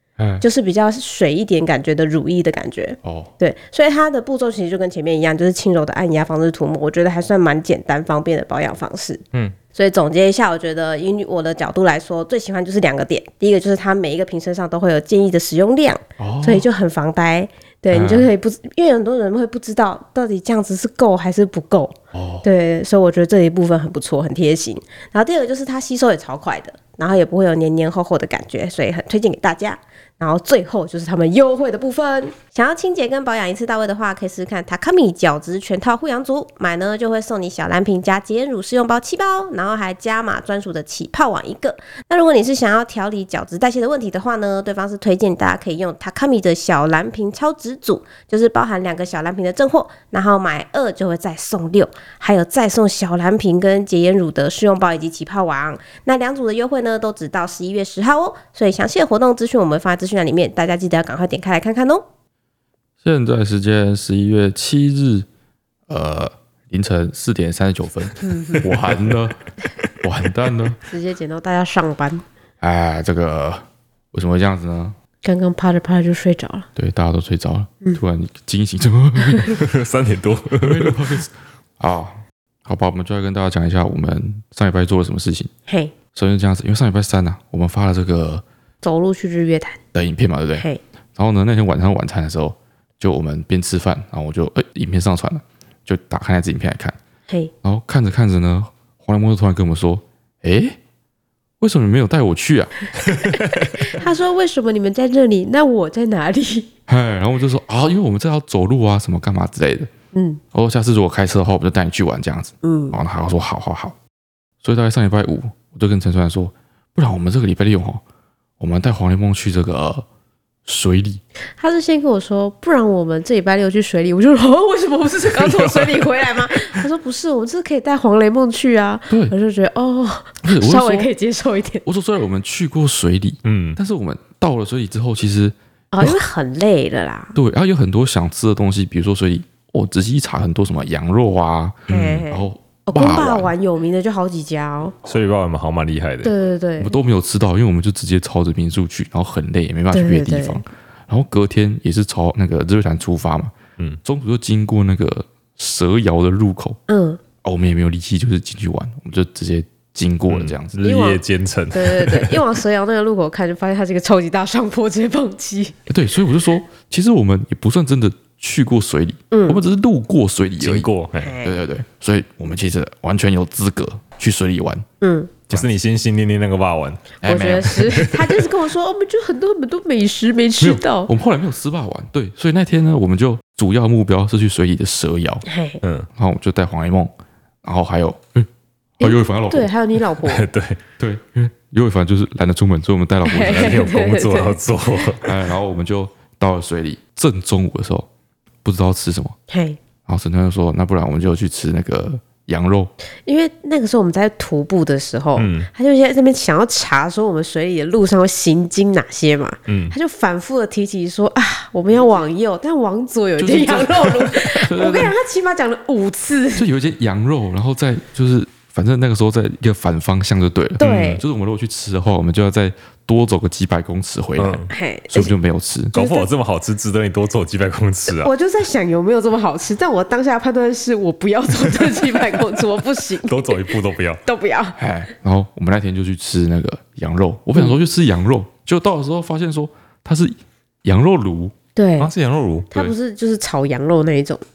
哎，就是比较水一点感觉的乳液的感觉。哦，对，所以它的步骤其实就跟前面一样，就是轻柔的按压方式涂抹，我觉得还算蛮简单方便的保养方式。嗯，所以总结一下，我觉得以我的角度来说，最喜欢就是两个点，第一个就是它每一个瓶身上都会有建议的使用量，哦，嗯所以就很防呆。对你就可以不知，因为很多人会不知道到底这样子是够还是不够。哦，对，所以我觉得这一部分很不错，很贴心。然后第二个就是它吸收也超快的，然后也不会有黏黏厚厚的感觉，所以很推荐给大家。然后最后就是他们优惠的部分，想要清洁跟保养一次到位的话，可以试试看 Takami 角质全套护养组，买呢就会送你小蓝瓶加洁颜乳试用包七包，然后还加码专属的起泡网一个。那如果你是想要调理角质代谢的问题的话呢，对方是推荐大家可以用 Takami 的小蓝瓶超值组，就是包含两个小蓝瓶的正货，然后买二就会再送六，还有再送小蓝瓶跟洁颜乳的试用包以及起泡网。那两组的优惠呢，都只到十一月十号哦。所以详细的活动资讯我们放在资讯栏里面，大家记得要赶快点开来看看哦。现在时间十一月七日，呃，凌晨四点三十九 分，完了，完蛋了，直接捡到大家上班， 哎，这个为什么会这样子呢？刚刚趴着趴着就睡着了。对，大家都睡着了，嗯突然惊醒，怎么？三点多，啊，好吧，我们就来跟大家讲一下我们上礼拜做了什么事情。嘿，首先是这样子，因为上礼拜三呢、我们发了这个走路去日月潭。的影片嘛，对不对？嘿，然后呢，那天晚上晚餐的时候，就我们边吃饭，然后我就哎、影片上传了，就打开那支影片来看，嘿，然后看着看着呢，黄连梦就突然跟我们说：“哎、为什么你没有带我去啊 他说为什么你们在这里？那我在哪里？？”哎，然后我就说：“啊，因为我们这要走路啊，什么干嘛之类的。”嗯，哦，下次如果开车的话，我们就带你去玩这样子。嗯，然后他说好好好，所以大概上礼拜五，我就跟陈川说，不然我们这个礼拜六哦，我们带黄连梦去这个、呃水里，他是先跟我说，不然我们这礼拜六去水里。我就说，哦， 为什么我不是刚从水里回来吗？ 他说不是，我们这可以带黄雷梦去啊。对我就觉得哦，不是我是稍微说可，以接受一 点我说虽然我们去过水里，嗯，但是我们到了水里之后，其实啊，因为很累了啦。对，然哦后有很多想吃的东西，比如说水里，我仔细一查，很多什么羊肉啊，嗯然后哦，宫霸霸王丸有名的就好几家哦。所以爸爸们好蛮厉害的，对对我对们，都没有吃到，因为我们就直接朝着民宿去，然后很累，也没办法去对别的对地对方。然后隔天也是朝那个日月潭出发嘛，嗯，中途就经过那个蛇窑的入口，嗯，哦，我们也没有力气，就是进去玩，我们就直接经过嗯了这样子。日夜兼程，对对对， 因为往蛇窑那个路口看，就发现它是一个超级大上坡，直接放弃。诶对，所以我就说，其实我们也不算真的去过水里，嗯我们只是路过水里而经已。过，哎对对对，所以我们其实完全有资格去水里玩。嗯，就是你心心念念那个霸王，哎我没觉有得是， 他就是跟我说，哦我们就很多很多美食没没吃有，到我。们后来没有吃霸王，对，所以那天呢，我们就主要目标是去水里的蛇窑，嘿，嗯， 然后我就带黄一梦，然后还有，嗯，还有尤伟凡他老婆对，，还有你 老婆，对，对，因为尤伟凡就是懒得出门，所以我们带老婆嘿 来，没有工作要做，哎，然后我们就到了水里，正中午的时候不知道吃什么，嘿，然后沈川就说，那不然我们就去吃那个羊肉，因为那个时候我们在徒步的时候，嗯他就在那边想要查说我们水里的路上会行经哪些嘛，嗯他就反复的提起说啊，我们要往右，但往左有一就是间这羊肉炉。对我跟你对对讲，他起码讲了五次，就有一间羊肉，然后在就是反正那个时候在一个反方向就对了，对嗯就是我们如果去吃的话，我们就要再多走个几百公尺回来，嗯，嘿，所以我们就没有吃。搞不好这么好吃，值得你多走几百公尺啊，我就在想有没有这么好吃，但我当下判断是我不要走这几百公尺，我不行， 多走一步都不要，都不要。哎，然后我们那天就去吃那个羊肉，我本想说去吃羊肉，就到的时候发现说它是羊肉炉，对啊，是羊肉炉，它对不是就是炒羊肉那一种，